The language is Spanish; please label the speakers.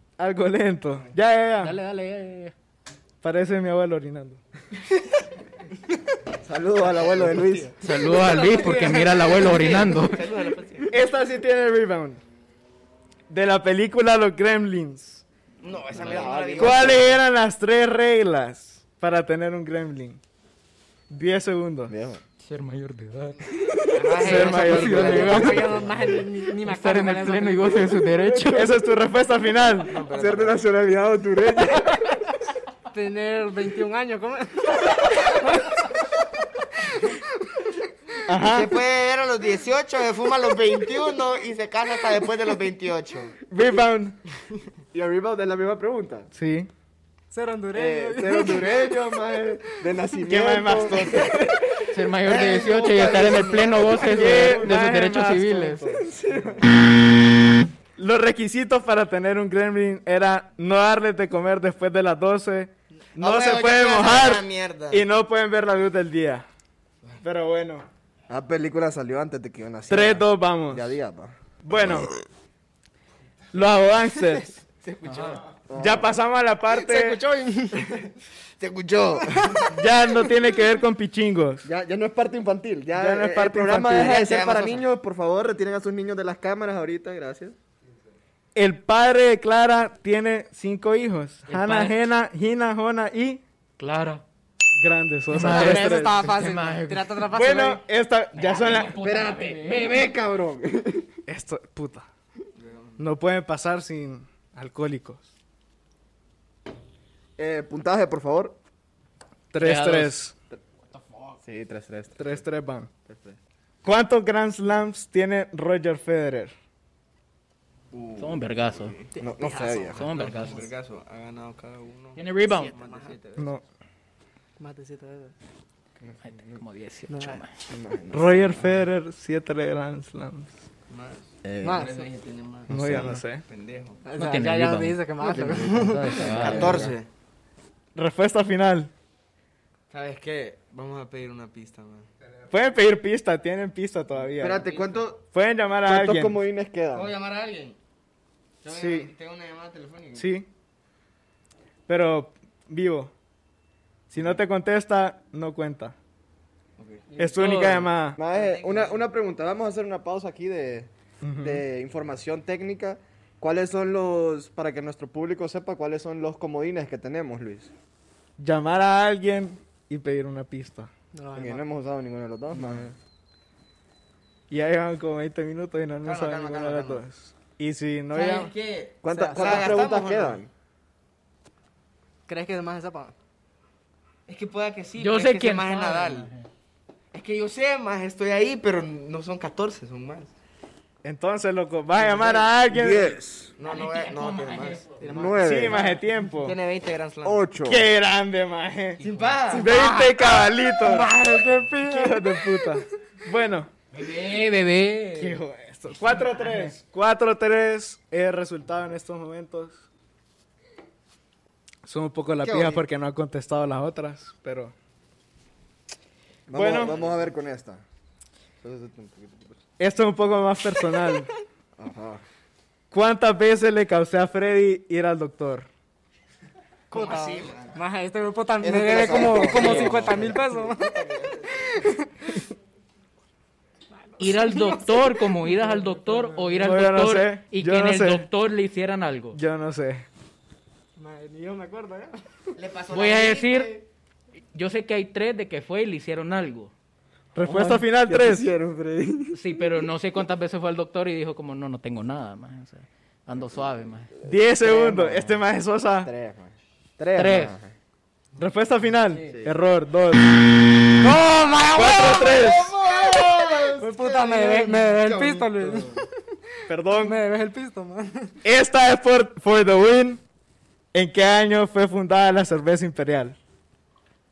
Speaker 1: Algo lento. Ya, ya, ya.
Speaker 2: Dale, dale, ya, ya, ya.
Speaker 1: Parece mi abuelo orinando.
Speaker 3: Saludos al abuelo de Luis.
Speaker 2: Saludos a Luis porque mira al abuelo orinando.
Speaker 1: Esta sí tiene rebound. De la película Los Gremlins.
Speaker 4: No, esa mierda no la vi.
Speaker 1: ¿Cuáles eran las tres reglas para tener un gremlin? 10 segundos.
Speaker 2: Ser mayor de edad.
Speaker 1: Ser mayor de edad.
Speaker 5: Yo, maje, ni, ni me
Speaker 2: Estar
Speaker 5: acuerdo.
Speaker 2: en
Speaker 5: cuál
Speaker 2: el
Speaker 5: era esa
Speaker 2: pleno y goce de sus derechos.
Speaker 1: Esa es tu respuesta final.
Speaker 3: Ser de nacionalidad hondureña.
Speaker 5: Tener 21 años, ¿cómo?
Speaker 4: Después eran los los 18, se fuma a los 21 y se casa hasta después de los 28.
Speaker 1: Rebound.
Speaker 3: Y arriba de la misma pregunta.
Speaker 1: Sí.
Speaker 5: Ser hondureño.
Speaker 3: Eh, ser hondureño, mae, de
Speaker 1: ¿Qué
Speaker 3: nacimiento.
Speaker 1: mae más tonto?
Speaker 2: Ser mayor de 18 y estar en el pleno goce de, de sus
Speaker 1: Maje
Speaker 2: derechos
Speaker 1: más
Speaker 2: civiles.
Speaker 1: Los requisitos para tener un gremlin era no darles de comer después de las 12, no
Speaker 4: Ah,
Speaker 1: se
Speaker 4: huevo,
Speaker 1: pueden
Speaker 4: yo quiero hacer
Speaker 1: mojar
Speaker 4: una mierda.
Speaker 1: y no pueden ver la luz del día. Pero bueno,
Speaker 3: La película salió antes de que yo naciera.
Speaker 1: 3, 2, vamos.
Speaker 3: Ya día, pa.
Speaker 1: Bueno, los avances. Ya pasamos a la parte,
Speaker 4: ¿Te escuchó?
Speaker 1: ya no tiene que ver con pichingos.
Speaker 3: Ya, ya no es parte infantil. Ya,
Speaker 1: Ya no es
Speaker 3: eh,
Speaker 1: parte
Speaker 3: El programa
Speaker 1: infantil.
Speaker 3: deja de
Speaker 4: Ya se
Speaker 3: ser
Speaker 4: llama
Speaker 3: para
Speaker 4: Sosa.
Speaker 3: niños. Por favor, retiren a sus niños de las cámaras ahorita. Gracias.
Speaker 1: El padre de Clara tiene cinco hijos.
Speaker 2: El
Speaker 1: Hannah,
Speaker 2: padre.
Speaker 1: Hena, Gina, Jona y
Speaker 2: Claro.
Speaker 1: Grandes. O sea,
Speaker 5: Madre,
Speaker 1: los
Speaker 5: eso
Speaker 1: tres.
Speaker 5: estaba fácil.
Speaker 2: Maje, güey.
Speaker 5: Tirate otra fácil.
Speaker 1: Bueno, esta ya son las...
Speaker 3: Bebé, cabrón.
Speaker 1: Esto, puta. No pueden pasar sin alcohólicos.
Speaker 3: Eh, puntaje, por favor.
Speaker 1: 3-3.
Speaker 3: Sí, 3-3.
Speaker 1: 3-3 van. ¿Cuántos Grand Slams tiene Roger Federer?
Speaker 2: Son vergazos.
Speaker 3: No, no sé, viejo.
Speaker 2: Son vergazos.
Speaker 4: caso, ha ganado cada uno.
Speaker 2: Tiene rebound.
Speaker 1: No.
Speaker 5: Más de siete veces.
Speaker 2: Ay, tengo Como 18, man.
Speaker 1: Roger Federer, 7 Grand Slams.
Speaker 5: Más. Eh,
Speaker 1: No, ya no sé.
Speaker 4: Pendejo.
Speaker 5: O sea,
Speaker 2: No tiene
Speaker 5: ya, ya
Speaker 2: rebound.
Speaker 5: me dice que más. güey.
Speaker 4: 14.
Speaker 1: Respuesta final.
Speaker 4: ¿Sabes qué? Vamos a pedir una pista, man.
Speaker 1: Pueden pedir pista, tienen pista todavía.
Speaker 3: Espérate, ¿cuánto,
Speaker 1: Pueden llamar a
Speaker 3: ¿cuántos
Speaker 1: alguien.
Speaker 3: comodines
Speaker 4: ¿Puedo
Speaker 3: quedan?
Speaker 4: llamar a alguien? Tengo
Speaker 1: Sí.
Speaker 4: una- Tengo una llamada telefónica.
Speaker 1: Sí. Pero vivo. Si no te contesta, no cuenta. Es tu única
Speaker 2: Oh.
Speaker 1: llamada.
Speaker 3: Mae, una, una pregunta. Vamos a hacer una pausa aquí de, de información técnica. ¿Cuáles son los, para que nuestro público sepa, cuáles son los comodines que tenemos, Luis?
Speaker 1: Llamar a alguien y pedir una pista.
Speaker 5: No lo vas a
Speaker 3: Porque no
Speaker 5: llamar.
Speaker 3: hemos usado ninguno de los dos, mae.
Speaker 1: Y ya llevan como 20 minutos y no nos
Speaker 4: Calma,
Speaker 1: saben
Speaker 4: calma,
Speaker 1: ninguna
Speaker 4: calma,
Speaker 1: de las
Speaker 4: calma.
Speaker 1: dos. Y si no
Speaker 4: ¿Sabes
Speaker 1: llaman...
Speaker 4: qué?
Speaker 3: ¿Cuántas,
Speaker 5: O sea,
Speaker 3: cuántas
Speaker 4: ¿gastamos
Speaker 3: preguntas
Speaker 4: o no?
Speaker 3: quedan?
Speaker 5: ¿Crees que es más esa pa?
Speaker 4: Es que pueda que sí.
Speaker 2: Yo
Speaker 4: pero
Speaker 2: sé
Speaker 4: es que
Speaker 2: quién
Speaker 4: más es
Speaker 2: sabe,
Speaker 4: Nadal. Es que yo sé, más estoy ahí, pero no son 14, son más.
Speaker 1: Entonces, loco, vas a llamar a alguien.
Speaker 3: 10,
Speaker 4: No, no, eh, no, tiene más.
Speaker 3: 9,
Speaker 1: Sí, más de tiempo.
Speaker 4: Tiene 20 Grand Slam.
Speaker 3: 8,
Speaker 1: Qué grande, maje.
Speaker 4: Sin paga.
Speaker 1: 20 cabalitos. Maje, qué pijo de puta. Bueno,
Speaker 2: Bebé, bebé.
Speaker 1: qué hijo de esto. 4-3. 4-3 es resultado en estos momentos. Son un poco la
Speaker 4: Qué
Speaker 1: pija
Speaker 4: bonito.
Speaker 1: porque no ha contestado las otras, pero.
Speaker 3: Vamos,
Speaker 1: Bueno.
Speaker 3: vamos a ver con esta. Entonces, este un poquito-
Speaker 1: Esto es un poco más personal.
Speaker 3: Ajá.
Speaker 1: ¿Cuántas veces le causé a Freddy ir al doctor?
Speaker 5: Puta. Más este grupo también
Speaker 3: Eso
Speaker 5: me
Speaker 3: te lo
Speaker 5: debe
Speaker 3: sabes.
Speaker 5: como, como 50 mil pesos.
Speaker 2: Ir al doctor, como ir al doctor o ir al
Speaker 1: No, yo no
Speaker 2: doctor
Speaker 1: sé,
Speaker 2: y
Speaker 1: yo
Speaker 2: que en
Speaker 1: no
Speaker 2: el
Speaker 1: sé.
Speaker 2: doctor le hicieran algo.
Speaker 1: Yo no sé.
Speaker 5: Maje, ni yo me acuerdo, ¿eh?
Speaker 4: Le pasó
Speaker 2: Voy
Speaker 4: la
Speaker 2: a
Speaker 4: gripe.
Speaker 2: decir, yo sé que hay tres de que fue y le hicieron algo.
Speaker 1: Respuesta final 3.
Speaker 2: Sí, pero no sé cuántas veces fue al doctor y dijo como, no, no tengo nada, más. ando suave, más.
Speaker 1: 10 segundos. Este más es Sosa.
Speaker 3: 3, man. 3.
Speaker 2: Tres.
Speaker 1: Respuesta final. Error, 2. ¡No, más 4, 3.
Speaker 5: Pues puta, me debe, me debe el pisto, Luis.
Speaker 1: Perdón.
Speaker 5: Me debes el pisto, man.
Speaker 1: Esta es por for the win. ¿En qué año fue fundada la cerveza imperial?